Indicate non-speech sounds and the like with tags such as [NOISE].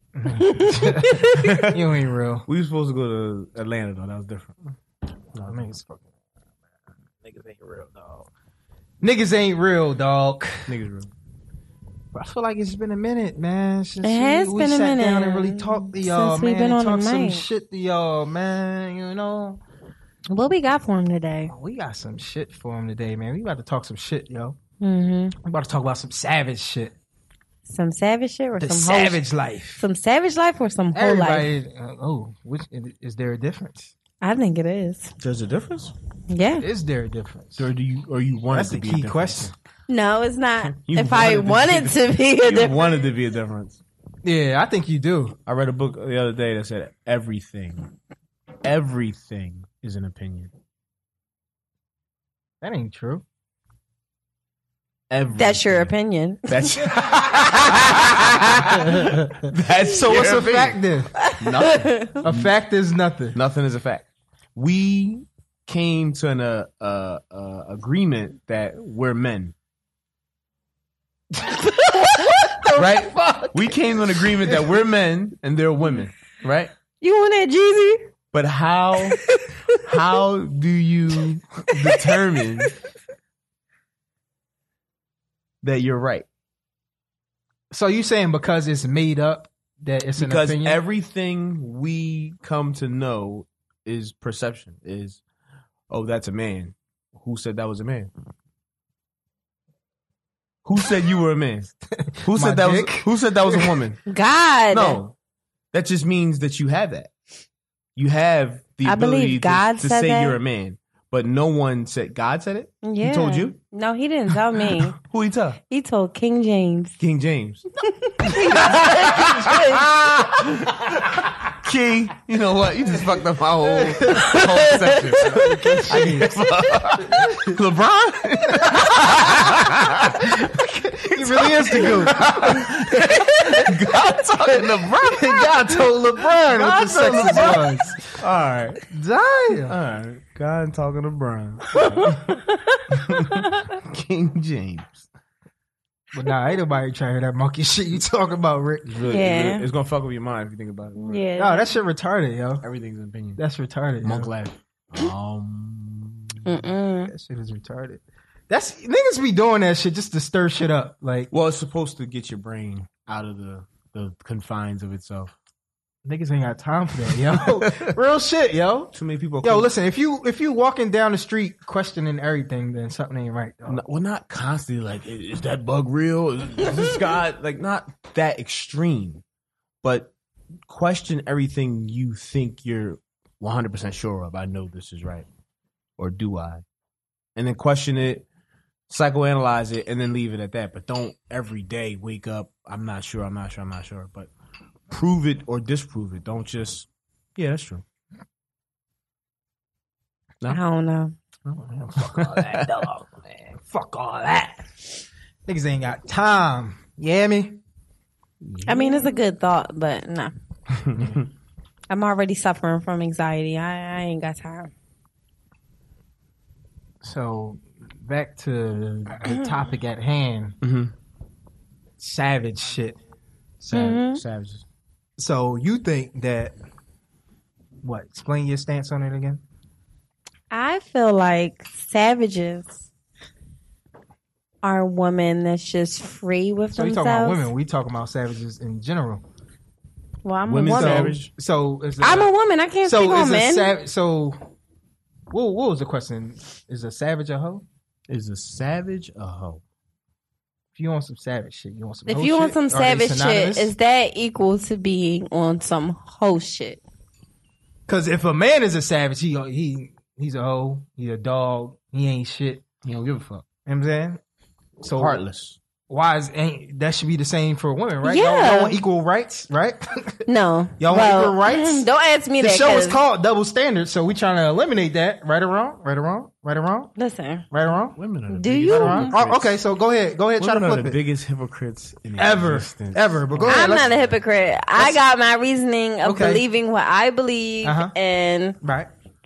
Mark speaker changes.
Speaker 1: You ain't real.
Speaker 2: we were supposed to go to Atlanta though. That was different. No, niggas fucking niggas ain't real, dog.
Speaker 1: Niggas ain't real, dog.
Speaker 2: Niggas real.
Speaker 1: I feel like it's been a minute, man. Since
Speaker 3: It has
Speaker 1: we, we
Speaker 3: been a
Speaker 1: sat down and
Speaker 3: minute
Speaker 1: really talked to y'all,
Speaker 3: since
Speaker 1: man.
Speaker 3: we've been on
Speaker 1: and
Speaker 3: the
Speaker 1: talked some
Speaker 3: mic.
Speaker 1: shit to y'all, man. You know,
Speaker 3: What we got for him today?
Speaker 1: we got some shit for him today, man. We about to talk some shit, yo.
Speaker 3: hmm
Speaker 1: We about to talk about some savage shit,
Speaker 3: Some savage shit or
Speaker 1: the
Speaker 3: some whole-
Speaker 1: savage life.
Speaker 3: some savage life or some whole life?
Speaker 1: Everybody, uh, oh, which is there a difference?
Speaker 3: I think it is.
Speaker 2: There's a difference, [LAUGHS]
Speaker 3: Yeah.
Speaker 1: Is there a difference?
Speaker 2: or do you or you want
Speaker 1: That's
Speaker 2: it to
Speaker 1: the
Speaker 2: be a
Speaker 1: key
Speaker 2: difference?
Speaker 1: question.
Speaker 3: No, it's not.
Speaker 2: [LAUGHS] You
Speaker 3: if I
Speaker 2: wanted
Speaker 3: wanted
Speaker 2: to
Speaker 3: to be a
Speaker 2: [LAUGHS] You
Speaker 3: different,
Speaker 2: wanted to be a difference.
Speaker 1: Yeah, I think you do.
Speaker 2: I read a book the other day that said everything, everything is an opinion.
Speaker 1: That ain't
Speaker 2: [LAUGHS]
Speaker 1: true.
Speaker 2: Everything.
Speaker 3: that's your opinion. [LAUGHS]
Speaker 2: That's [LAUGHS] that's
Speaker 1: So
Speaker 2: your
Speaker 1: what's a
Speaker 2: opinion.
Speaker 1: fact then?
Speaker 2: Nothing.
Speaker 1: A fact is nothing.
Speaker 2: Nothing is a fact. We came to an uh, uh, uh, agreement that we're
Speaker 3: [LAUGHS]
Speaker 2: men. right? We came to an agreement that we're men and they're women, right?
Speaker 3: you want that Jeezy?
Speaker 2: But [LAUGHS] how how do you determine that you're right?
Speaker 1: So you saying because it's made up that it's
Speaker 2: because
Speaker 1: an opinion?
Speaker 2: everything we come to know is perception is oh that's a man who said that was a man who said you were a [LAUGHS] man who
Speaker 1: My
Speaker 2: said that
Speaker 1: dick?
Speaker 2: was who said that was a [LAUGHS] woman
Speaker 3: God.
Speaker 2: no that just means that you have that you have the
Speaker 3: I believe
Speaker 2: ability
Speaker 3: God
Speaker 2: to, to
Speaker 3: said
Speaker 2: say
Speaker 3: that.
Speaker 2: you're a man but no one said god said it
Speaker 3: Yeah.
Speaker 2: he told you
Speaker 3: No, he didn't tell
Speaker 1: [LAUGHS]
Speaker 3: me.
Speaker 2: who he tell
Speaker 3: he told King James. [LAUGHS]
Speaker 2: king james [LAUGHS] Key, you know what? You just fucked up my
Speaker 3: [LAUGHS]
Speaker 2: whole, whole section. I
Speaker 1: [LAUGHS]
Speaker 2: give
Speaker 3: [LAUGHS]
Speaker 2: a- [LAUGHS] LeBron? he really is the goat. [LAUGHS] God
Speaker 1: [LAUGHS]
Speaker 2: talking LeBron.
Speaker 1: God told LeBron
Speaker 2: God
Speaker 1: what the sex
Speaker 2: told
Speaker 1: is
Speaker 2: LeBron.
Speaker 1: was.
Speaker 2: All right.
Speaker 1: Damn.
Speaker 2: [LAUGHS] All right. God talking to Brian.
Speaker 1: [LAUGHS]
Speaker 2: King James.
Speaker 1: But nah, ain't nobody trying to hear that monkey [LAUGHS] shit you talking about, Rick.
Speaker 2: Really,
Speaker 3: Yeah.
Speaker 2: It's going to fuck with your mind if you think about it.
Speaker 3: Yeah.
Speaker 1: No, that shit retarded, yo.
Speaker 2: Everything's an opinion.
Speaker 1: That's retarded. yo.
Speaker 2: Monk laugh. Um,
Speaker 3: Mm-mm.
Speaker 1: That shit is retarded. That's niggas be doing that shit just to stir shit up. Like
Speaker 2: Well, it's supposed to get your brain out of the, the confines of itself.
Speaker 1: niggas ain't got time for that, yo. [LAUGHS] Real shit, yo.
Speaker 2: Too many people.
Speaker 1: Yo, listen, if you if you walking down the street questioning everything, then something ain't right, dog.
Speaker 2: N- Well, not constantly. Like, i- is that bug real? Is is this guy like not that extreme? But question everything you think you're 100 percent sure of. I know this is right, or do I? And then question it, psychoanalyze it, and then leave it at that. But don't every day wake up. I'm not sure. I'm not sure. I'm not sure. But prove it or disprove it. Don't just. Yeah, that's true. No.
Speaker 3: I don't know.
Speaker 1: Fuck all [LAUGHS] that, dog, man. Fuck all that. Niggas ain't got time. Yeah, me.
Speaker 3: I mean, it's a good thought, but
Speaker 1: [LAUGHS]
Speaker 3: no. I'm already suffering from anxiety. I, I ain't got time.
Speaker 1: So back to the topic at hand.
Speaker 2: Mm-hmm.
Speaker 1: Savage shit.
Speaker 3: Mm-hmm.
Speaker 2: Savage, savages.
Speaker 1: So you think that what? Explain your stance on it again.
Speaker 3: I feel like savages are women that's just free with
Speaker 1: So you
Speaker 3: themselves.
Speaker 1: talking about women? We talking about savages in general.
Speaker 3: Well, I'm
Speaker 2: Women
Speaker 3: a woman.
Speaker 2: savage.
Speaker 1: So is
Speaker 3: I'm a woman. I can't speak
Speaker 1: so
Speaker 3: on
Speaker 1: is a
Speaker 3: men.
Speaker 1: savage. So whoa, what was the question? Is a savage a hoe?
Speaker 2: Is a savage a hoe?
Speaker 1: If you want some savage shit, you want some.
Speaker 3: if
Speaker 1: hoe
Speaker 3: you want
Speaker 1: Oh, shit?
Speaker 3: some
Speaker 1: Are they
Speaker 3: savage shit,
Speaker 1: synonymous?
Speaker 3: is that equal to being on some whole shit?
Speaker 1: Because if a man is a savage, he he he's a hoe, he's a dog, he ain't shit.
Speaker 2: He don't give a fuck.
Speaker 1: You know what I'm saying? So
Speaker 2: Heartless.
Speaker 1: why is ain't that should be the same for women, right? Y'all-
Speaker 3: Yeah.
Speaker 1: Y'all, want equal rights, right? [LAUGHS]
Speaker 3: No.
Speaker 1: Y'all want equal
Speaker 3: [LAUGHS]
Speaker 1: rights?
Speaker 3: Don't ask me
Speaker 1: the
Speaker 3: that.
Speaker 1: show is
Speaker 3: 'cause-
Speaker 1: called Double Standards, so we trying to eliminate that. Right or wrong? Right or wrong? Right or wrong?
Speaker 3: Listen.
Speaker 1: Right or wrong?
Speaker 2: Women are the
Speaker 3: Do
Speaker 2: biggest
Speaker 3: you?
Speaker 1: Right or wrong? Oh, okay, so go ahead, go ahead,
Speaker 2: Women
Speaker 1: try
Speaker 2: are
Speaker 1: to
Speaker 2: the
Speaker 1: flip it.
Speaker 2: biggest hypocrites in
Speaker 1: Ever,
Speaker 2: existence.
Speaker 1: ever, but go ahead.
Speaker 3: I'm
Speaker 1: let's-
Speaker 3: not a hypocrite. I got my reasoning of
Speaker 1: Okay.
Speaker 3: believing what I believe
Speaker 1: Uh-huh. Mm-hmm.
Speaker 3: and
Speaker 1: Right.